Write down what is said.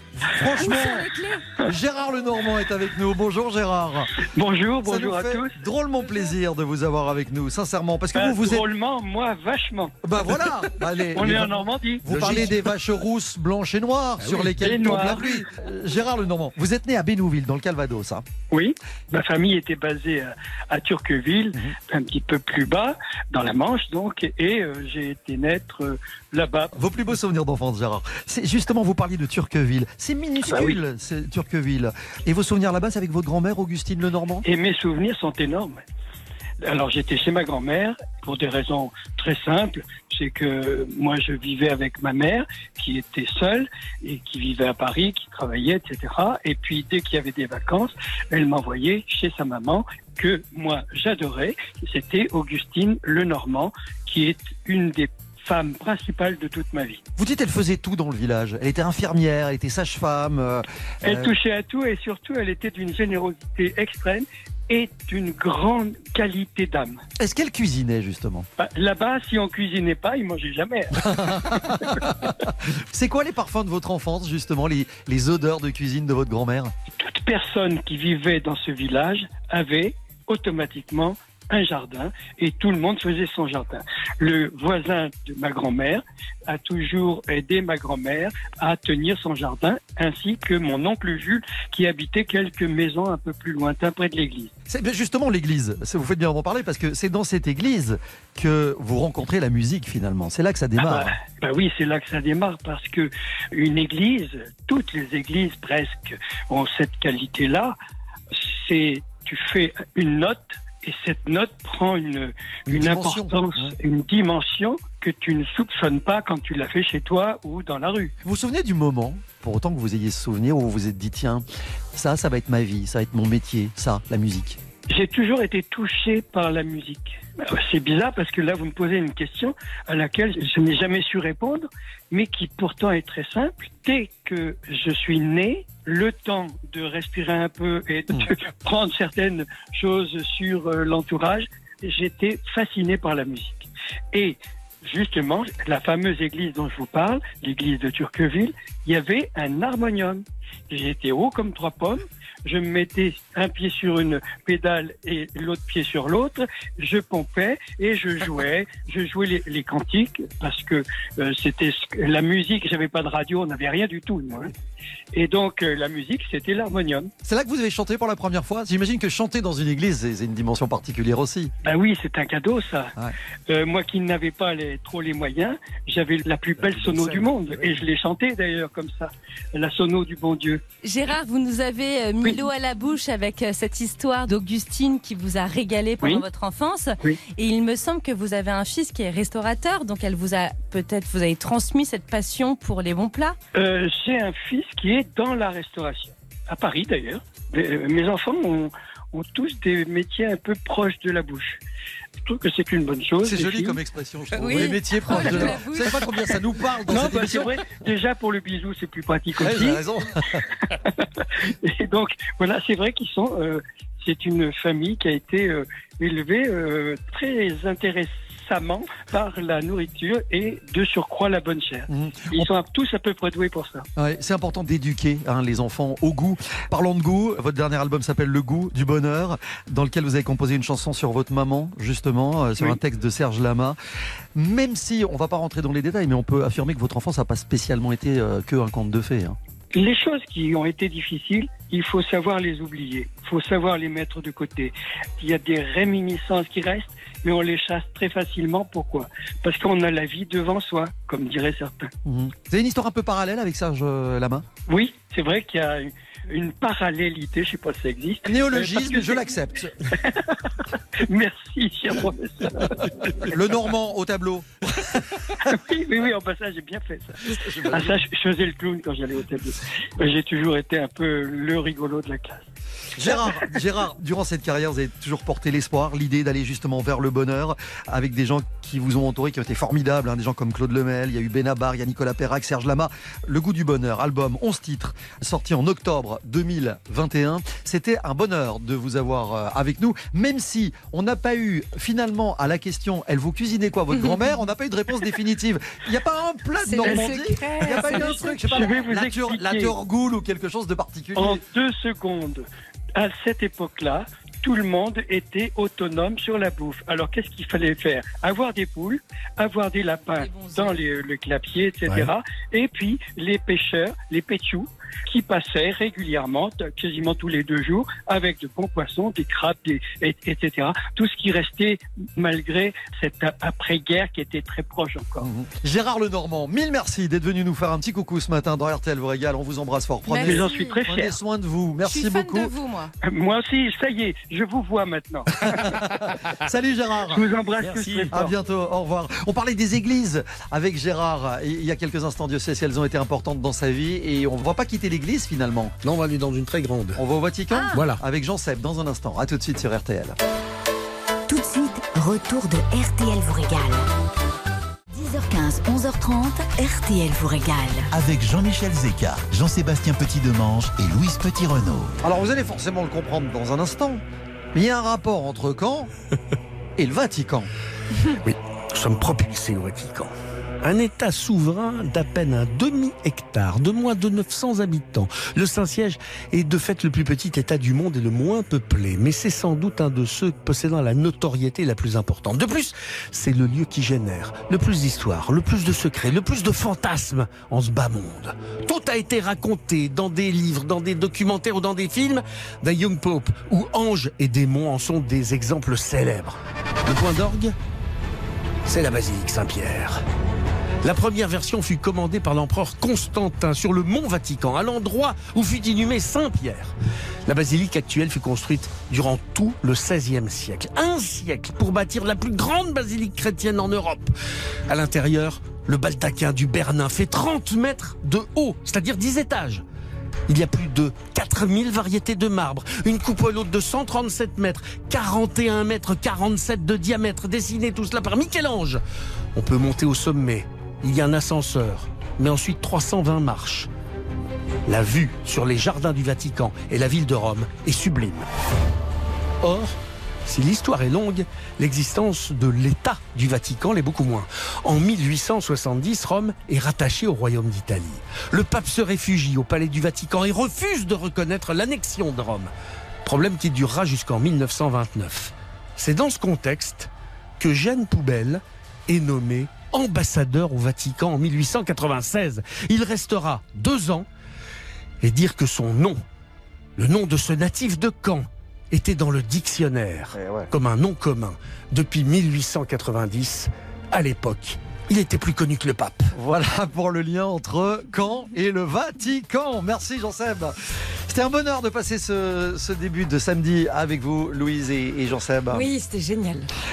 Franchement, Gérard Lenormand est avec nous. Bonjour Gérard. Bonjour, Ça bonjour à tous. Drôlement plaisir de vous avoir avec nous, sincèrement, parce que Bah, vous vous êtes. Drôlement, moi, vachement. Bah voilà. Allez, On est va- en Normandie. Vous parlez des vaches rousses, blanches et noires sur oui. lesquelles tombe la pluie. Euh, Gérard Lenormand, vous êtes né à Bénouville, dans le Calvados, hein Oui, ma famille était basée à, à Turqueville, Mhm. un petit peu plus bas, dans la Manche donc, et euh, j'ai été naître euh, là-bas. Vos plus beaux souvenirs d'enfance, Gérard. C'est justement, vous parliez de Turqueville. C'est minuscule, Ah oui. c'est Turqueville. Et vos souvenirs là-bas, c'est avec votre grand-mère, Augustine Lenormand Et mes souvenirs sont énormes. Alors j'étais chez ma grand-mère pour des raisons très simples. C'est que moi je vivais avec ma mère qui était seule et qui vivait à Paris, qui travaillait, etc. Et puis dès qu'il y avait des vacances, elle m'envoyait chez sa maman que moi j'adorais. C'était Augustine Lenormand qui est une des femmes principales de toute ma vie. Vous dites, elle faisait tout dans le village. Elle était infirmière, elle était sage-femme. euh, Elle euh, touchait à tout et surtout elle était d'une générosité extrême et d'une grande qualité d'âme. Est-ce qu'elle cuisinait, justement? Bah, Là-bas, si on cuisinait pas, ils mangeaient jamais. C'est quoi les parfums de votre enfance, justement, les, les odeurs de cuisine de votre grand-mère? Toute personne qui vivait dans ce village avait automatiquement un jardin et tout le monde faisait son jardin. Le voisin de ma grand-mère a toujours aidé ma grand-mère à tenir son jardin, ainsi que mon oncle Jules qui habitait quelques maisons un peu plus lointain près de l'église. C'est bien justement l'église. Vous faites bien d'en parler parce que c'est dans cette église que vous rencontrez la musique finalement. C'est là que ça démarre. Ah bah, bah oui, c'est là que ça démarre parce que une église, toutes les églises presque ont cette qualité-là. C'est tu fais une note et cette note prend une, Une importance, une dimension que tu ne soupçonnes pas quand tu l'as fait chez toi ou dans la rue. Vous vous souvenez du moment, pour autant que vous ayez ce souvenir, où vous vous êtes dit tiens, ça, ça va être ma vie, ça va être mon métier, ça, la musique? J'ai toujours été touché par la musique. Euh, C'est bizarre parce que là, vous me posez une question à laquelle je n'ai jamais su répondre, mais qui pourtant est très simple. Dès que je suis né, le temps de respirer un peu et de prendre certaines choses sur euh, l'entourage, j'étais fasciné par la musique. Et justement, la fameuse église dont je vous parle, l'église de Turqueville, il y avait un harmonium. J'étais haut comme trois pommes. Je me mettais un pied sur une pédale et l'autre pied sur l'autre. Je pompais et je jouais. Je jouais les, cantiques parce que euh, c'était la musique. J'avais pas de radio, on n'avait rien du tout. nous, hein. Et donc euh, la musique, c'était l'harmonium. C'est là que vous avez chanté pour la première fois J'imagine que chanter dans une église, c'est une dimension particulière aussi. Ben oui, c'est un cadeau ça. Euh, moi qui n'avais pas les, trop les moyens, j'avais la plus belle sono du monde et je l'ai chantée d'ailleurs comme ça, la sono du bon Dieu. Gérard, vous nous avez euh, mis l'eau à la bouche avec euh, cette histoire d'Augustine qui vous a régalé pendant Oui. votre enfance. Oui. Et il me semble que vous avez un fils qui est restaurateur, donc elle vous a peut-être vous avez transmis cette passion pour les bons plats. Euh, J'ai un fils qui est dans la restauration, à Paris d'ailleurs. Euh, Mes enfants ont, ont tous des métiers un peu proches de la bouche. Je trouve que c'est une bonne chose. C'est joli filles. comme expression, je trouve. Oui. Les métiers proches de la... Vous savez pas combien ça nous parle dans Non, cette bah, c'est émission vrai. Déjà pour le bisou, c'est plus pratique Ouais, aussi. raison. Et donc, voilà, c'est vrai qu'ils sont. euh, c'est une famille qui a été euh, élevée euh, très par la nourriture et de surcroît la bonne chair. Mhm. Ils sont tous à peu près doués pour ça. Ouais, c'est important d'éduquer hein, les enfants au goût. Parlons de goût, votre dernier album s'appelle Le goût du bonheur, dans lequel vous avez composé une chanson sur votre maman, justement, euh, sur Oui. un texte de Serge Lama. Même si on va pas rentrer dans les détails, mais on peut affirmer que votre enfance n'a pas spécialement été euh, que un conte de fées. hein. Les choses qui ont été difficiles, il faut savoir les oublier. Il faut savoir les mettre de côté. Il y a des réminiscences qui restent, mais on les chasse très facilement. Pourquoi? Parce qu'on a la vie devant soi, comme diraient certains. Mhm. Vous avez une histoire un peu parallèle avec Serge Lama Oui, c'est vrai qu'il y a une- parallélité, je sais pas si ça existe. Euh, Néologisme, que je l'accepte. Merci, cher professeur. Le Normand au tableau. oui, oui, oui, en passant, j'ai bien fait ça. Ah, ça, je je faisais le clown quand j'allais au tableau. J'ai toujours été un peu le rigolo de la classe. Gérard, Gérard, durant cette carrière, vous avez toujours porté l'espoir, l'idée d'aller justement vers le bonheur, avec des gens qui vous ont entouré, qui ont été formidables, hein, des gens comme Claude Lemel, il y a eu Benabar, il y a Nicolas Perrac, Serge Lama. Le goût du bonheur, album 11 titres, sorti en octobre 2021. C'était un bonheur de vous avoir euh, avec nous, même si on n'a pas eu finalement à la question, elle vous cuisinait quoi votre grand-mère, on n'a pas eu de réponse définitive. Il n'y a pas un plat de Normandie, il n'y a pas eu un truc, je sais pas, Je vais vous la, la turgoule ou quelque chose de particulier. En deux secondes, à cette époque-là, tout le monde était autonome sur la bouffe. Alors qu'est-ce qu'il fallait faire? Avoir des poules, avoir des lapins dans les- le clapier, etc. Et puis les pêcheurs, les péchous, qui passaient régulièrement, quasiment tous les deux jours, avec de bons poissons, des crabes, des, et- etc. Tout ce qui restait malgré cette après-guerre qui était très proche encore. Gérard Lenormand, mille merci d'être venu nous faire un petit coucou ce matin dans RTL vous régale. On vous embrasse fort. Prenez, Merci. J'en suis très prenez soin de vous. Merci Je suis fan beaucoup. de vous, moi. Moi aussi, ça y est, je vous vois maintenant. Salut Gérard. Je vous embrasse tous fort. À bientôt. Au revoir. On parlait des églises avec Gérard il y a quelques instants. Dieu sait si elles ont été importantes dans sa vie et on ne va pas quitter l'église finalement. Non, on va aller dans une très grande. On va au Vatican. Voilà. Avec Jean Seb dans un instant. À tout de suite sur RTL. Tout de suite, retour de RTL vous régale. 10h15, 11h30, RTL vous régale. Avec Jean-Michel Zeka, Jean-Sébastien Petit-Demange et Louise Petit-Renault. Alors vous allez forcément le comprendre dans un instant. Mais il y a un rapport entre Caen et le Vatican. Oui, nous sommes propulsés au Vatican. Un État souverain d'à peine un demi-hectare, de moins de 900 habitants. Le Saint-Siège est de fait le plus petit État du monde et le moins peuplé, mais c'est sans doute un de ceux possédant la notoriété la plus importante. De plus, c'est le lieu qui génère le plus d'histoires, le plus de secrets, le plus de fantasmes en ce bas monde. Tout a été raconté dans des livres, dans des documentaires ou dans des films. The Young Pope, où anges et démons en sont des exemples célèbres. Le point d'orgue c'est la basilique Saint-Pierre. La première version fut commandée par l'empereur Constantin sur le mont Vatican, à l'endroit où fut inhumé Saint-Pierre. La basilique actuelle fut construite durant tout le XVIe siècle. Un siècle pour bâtir la plus grande basilique chrétienne en Europe. À l'intérieur, le baldaquin du Bernin fait 30 mètres de haut, c'est-à-dire 10 étages. Il y a plus de 4000 variétés de marbre, une coupole haute de 137 mètres, 41 mètres 47 de diamètre, dessiné tout cela par Michel-Ange. On peut monter au sommet, il y a un ascenseur, mais ensuite 320 marches. La vue sur les jardins du Vatican et la ville de Rome est sublime. Or, si l'histoire est longue, l'existence de l'État du Vatican l'est beaucoup moins. En 1870, Rome est rattachée au royaume d'Italie. Le pape se réfugie au palais du Vatican et refuse de reconnaître l'annexion de Rome. Problème qui durera jusqu'en 1929. C'est dans ce contexte que Jeanne Poubelle est nommé ambassadeur au Vatican en 1896. Il restera deux ans et dire que son nom, le nom de ce natif de Caen, était dans le dictionnaire comme un nom commun depuis 1890. À l'époque, il était plus connu que le pape. Voilà pour le lien entre Caen et le Vatican. Merci Jean-Seb. C'était un bonheur de passer ce, ce début de samedi avec vous, Louise et, et Jean-Seb. Oui, c'était génial.